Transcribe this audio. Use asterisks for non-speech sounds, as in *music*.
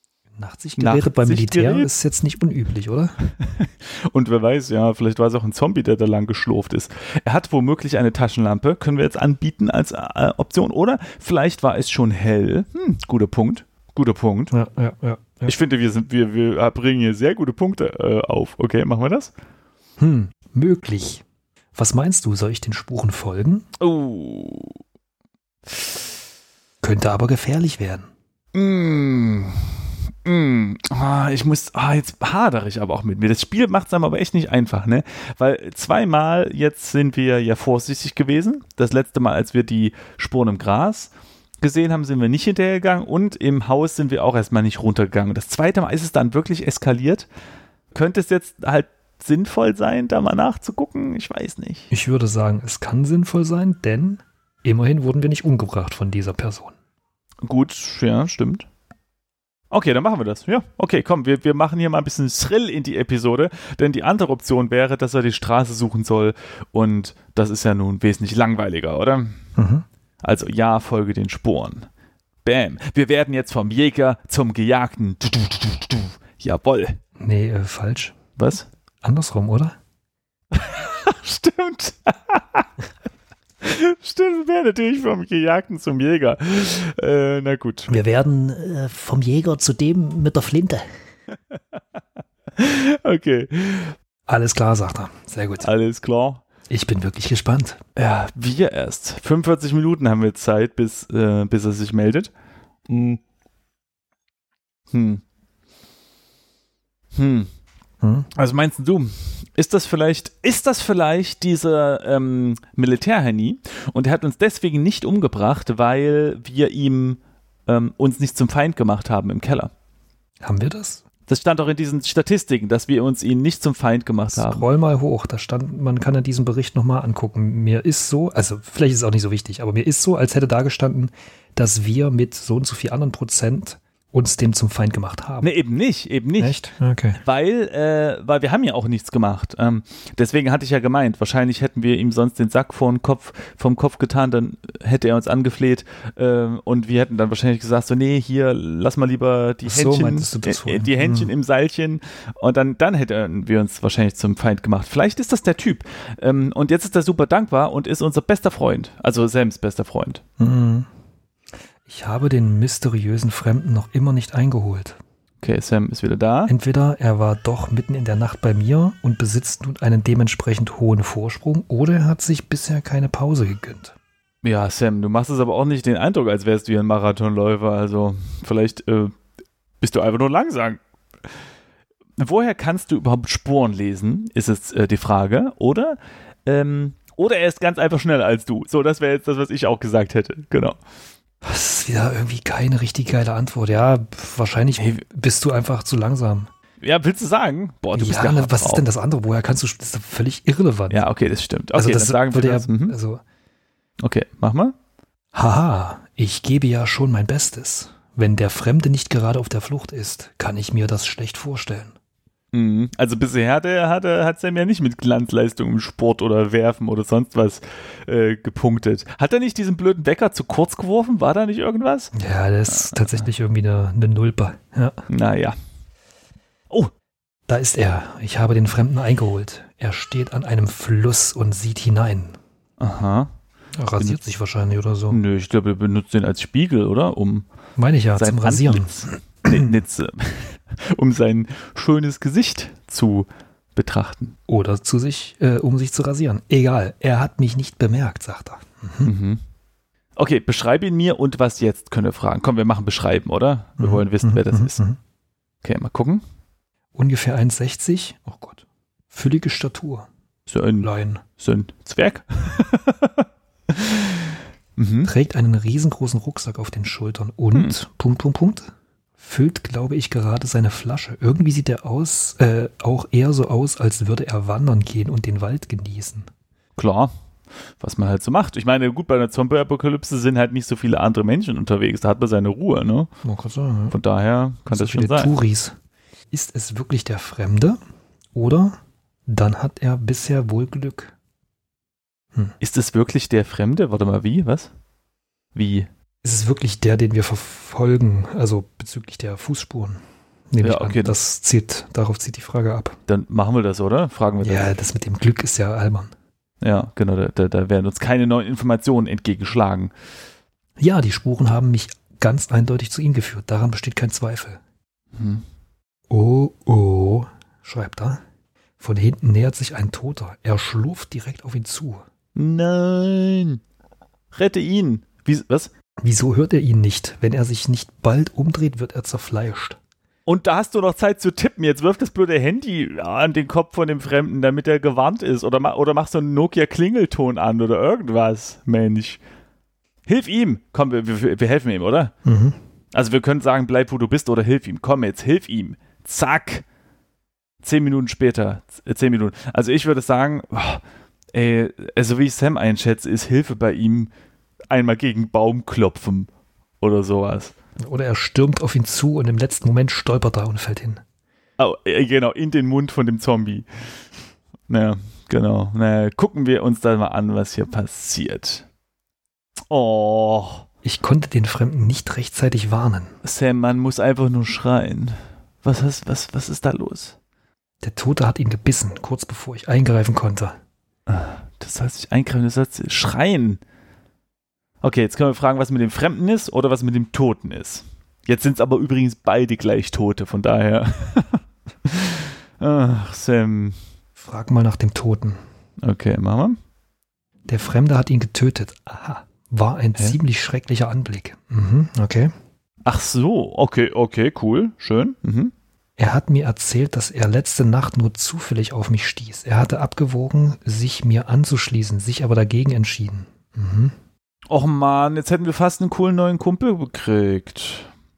Nachtsichtgeräte beim Militär Nachtsichtgerät? ist jetzt nicht unüblich, oder? *laughs* Und wer weiß, ja, vielleicht war es auch ein Zombie, der da lang geschlurft ist. Er hat womöglich eine Taschenlampe, können wir jetzt anbieten als äh, Option. Oder vielleicht war es schon hell. Hm, guter Punkt. Guter Punkt. Ja, ja, ja. Ja. Ich finde, wir, sind, wir, wir bringen hier sehr gute Punkte äh, auf. Okay, machen wir das? Hm, möglich. Was meinst du, soll ich den Spuren folgen? Oh. Könnte aber gefährlich werden. Mm. Mm. Ah, ich muss, ah, jetzt hadere ich aber auch mit mir. Das Spiel macht es einem aber echt nicht einfach, ne? Weil zweimal jetzt sind wir ja vorsichtig gewesen. Das letzte Mal, als wir die Spuren im Gras gesehen haben, sind wir nicht hinterhergegangen und im Haus sind wir auch erstmal nicht runtergegangen. Das zweite Mal ist es dann wirklich eskaliert. Könnte es jetzt halt sinnvoll sein, da mal nachzugucken? Ich weiß nicht. Ich würde sagen, es kann sinnvoll sein, denn immerhin wurden wir nicht umgebracht von dieser Person. Gut, ja, stimmt. Okay, dann machen wir das. Ja, okay, komm, wir, wir machen hier mal ein bisschen Thrill in die Episode, denn die andere Option wäre, dass er die Straße suchen soll und das ist ja nun wesentlich langweiliger, oder? Mhm. Also ja, folge den Spuren. Bam, wir werden jetzt vom Jäger zum Gejagten. Du, du, du, du, du. Jawoll. Nee, äh, falsch. Was? Andersrum, oder? *laughs* Stimmt. *laughs* Stimmt, wäre natürlich vom Gejagten zum Jäger. Äh, na gut. Wir werden äh, vom Jäger zu dem mit der Flinte. *laughs* Okay, Alles klar, sagt er. Sehr gut. alles klar. Ich bin wirklich gespannt. Ja, wir erst. 45 Minuten haben wir Zeit, bis, äh, bis er sich meldet. Hm. Hm. Hm. Hm? Also meinst du, ist das vielleicht, ist das vielleicht dieser ähm, Militärhandy und er hat uns deswegen nicht umgebracht, weil wir ihm ähm, uns nicht zum Feind gemacht haben im Keller? Haben wir das? Das stand auch in diesen Statistiken, dass wir uns ihn nicht zum Feind gemacht haben. Scroll mal hoch. Da stand, man kann ja diesen Bericht nochmal angucken. Mir ist so, also vielleicht ist es auch nicht so wichtig, aber mir ist so, als hätte da gestanden, dass wir mit so und so viel anderen Prozent uns dem zum Feind gemacht haben. Nee, eben nicht, eben nicht. Echt? Okay. Weil, äh, weil wir haben ja auch nichts gemacht. Ähm, deswegen hatte ich ja gemeint, wahrscheinlich hätten wir ihm sonst den Sack vor den Kopf, vom Kopf getan, dann hätte er uns angefleht äh, und wir hätten dann wahrscheinlich gesagt, so nee, hier, lass mal lieber die so, Händchen, äh, die Händchen Hm. im Seilchen und dann, dann hätten wir uns wahrscheinlich zum Feind gemacht. Vielleicht ist das der Typ. Ähm, und jetzt ist er super dankbar und ist unser bester Freund. Also Sams bester Freund. Mhm. Ich habe den mysteriösen Fremden noch immer nicht eingeholt. Okay, Sam ist wieder da. Entweder er war doch mitten in der Nacht bei mir und besitzt nun einen dementsprechend hohen Vorsprung, oder er hat sich bisher keine Pause gegönnt. Ja, Sam, du machst es aber auch nicht den Eindruck, als wärst du hier ein Marathonläufer. Also vielleicht äh, bist du einfach nur langsam. Woher kannst du überhaupt Spuren lesen, ist jetzt äh, die Frage. Oder, ähm, oder er ist ganz einfach schneller als du. So, das wäre jetzt das, was ich auch gesagt hätte. Genau. Das ist wieder irgendwie keine richtig geile Antwort. Ja, wahrscheinlich Hey, bist du einfach zu langsam. ja, willst du sagen? Boah, du bist ja, ne, was ist denn das andere? Woher kannst du, das ist völlig irrelevant. Ja, okay, das stimmt. Okay, also das sagen wir würde ja, Mhm. also, Okay, mach mal. haha, ich gebe ja schon mein Bestes. Wenn der Fremde nicht gerade auf der Flucht ist, kann ich mir das schlecht vorstellen. Mhm. Also bisher hat er, hat er, ja nicht mit Glanzleistung im Sport oder Werfen oder sonst was äh, gepunktet. Hat er nicht diesen blöden Wecker zu kurz geworfen? War da nicht irgendwas? Ja, das ist tatsächlich irgendwie eine, eine Nulpe. Ja. Naja. Oh, Da ist er. Ich habe den Fremden eingeholt. Er steht an einem Fluss und sieht hinein. aha. Er rasiert sich wahrscheinlich oder so. Nö, ich glaube, er benutzt den als Spiegel, oder? Um Meine ich ja, zum Rasieren. Nitze, *laughs* *laughs* um sein schönes Gesicht zu betrachten. Oder zu sich, äh, um sich zu rasieren. Egal, er hat mich nicht bemerkt, sagt er. Mhm. Okay, beschreib ihn mir und was jetzt, können wir fragen. Komm, wir machen beschreiben, oder? Wir Mhm, wollen wissen, mhm, wer das mhm, ist. mhm. Okay, mal gucken. Ungefähr 1,60. Oh Gott. Füllige Statur. So ein, Laien. so ein Zwerg. *laughs* mhm. Trägt einen riesengroßen Rucksack auf den Schultern und, Hm. Punkt, Punkt, Punkt, füllt, glaube ich, gerade seine Flasche. Irgendwie sieht er aus, äh, auch eher so aus, als würde er wandern gehen und den Wald genießen. Klar, was man halt so macht. Ich meine, gut, bei einer Zombie-Apokalypse sind halt nicht so viele andere Menschen unterwegs. Da hat man seine Ruhe, ne? Man kann sagen, ja. Von daher kann so das schon sein. Touris. Ist es wirklich der Fremde? Oder dann hat er bisher wohl Glück. Ist es wirklich der Fremde? Warte mal, wie? Was? Wie? Ist es wirklich der, den wir verfolgen? Also bezüglich der Fußspuren. Nehme Ja, ich an. okay, Das zieht, darauf zieht die Frage ab. Dann machen wir das, oder? Fragen wir Ja, das mit dem Glück ist ja albern. das. Ja, genau. Da, da, da werden uns keine neuen Informationen entgegenschlagen. Ja, die Spuren haben mich ganz eindeutig zu ihm geführt. Daran besteht kein Zweifel. Hm. Oh, oh, schreibt er. Von hinten nähert sich ein Toter. Er schlurft direkt auf ihn zu. Nein! Rette ihn! Wie, was? Wieso hört er ihn nicht? Wenn er sich nicht bald umdreht, wird er zerfleischt. Und da hast du noch Zeit zu tippen. Jetzt wirf das blöde Handy an den Kopf von dem Fremden, damit er gewarnt ist. Oder, ma oder mach so einen Nokia-Klingelton an oder irgendwas. Mensch. Hilf ihm! Komm, wir, wir, wir helfen ihm, oder? Mhm. Also wir können sagen, bleib wo du bist oder hilf ihm. Komm jetzt, hilf ihm. Zack. Zehn Minuten später. Äh, Zehn Minuten. Also ich würde sagen, oh, ey, also wie ich Sam einschätze, ist Hilfe bei ihm einmal gegen Baum klopfen oder sowas. Oder er stürmt auf ihn zu und im letzten Moment stolpert er und fällt hin. Oh, genau, in den Mund von dem Zombie. Naja, genau. Naja, gucken wir uns da mal an, was hier passiert. Oh, Ich konnte den Fremden nicht rechtzeitig warnen. Sam, man muss einfach nur schreien. Was, ist, was, was ist da los? Der Tote hat ihn gebissen, kurz bevor ich eingreifen konnte. Das soll sich eingreifen, das soll schreien. Okay, jetzt können wir fragen, was mit dem Fremden ist oder was mit dem Toten ist. Jetzt sind es aber übrigens beide gleich Tote, von daher. *laughs* Ach, Sam. Frag mal nach dem Toten. Okay, machen Der Fremde hat ihn getötet. Aha. War ein Hä? ziemlich schrecklicher Anblick. Mhm, okay. Ach so, okay, okay, cool, schön. Mhm. Er hat mir erzählt, dass er letzte Nacht nur zufällig auf mich stieß. Er hatte abgewogen, sich mir anzuschließen, sich aber dagegen entschieden. Mhm. Och man, jetzt hätten wir fast einen coolen neuen Kumpel gekriegt.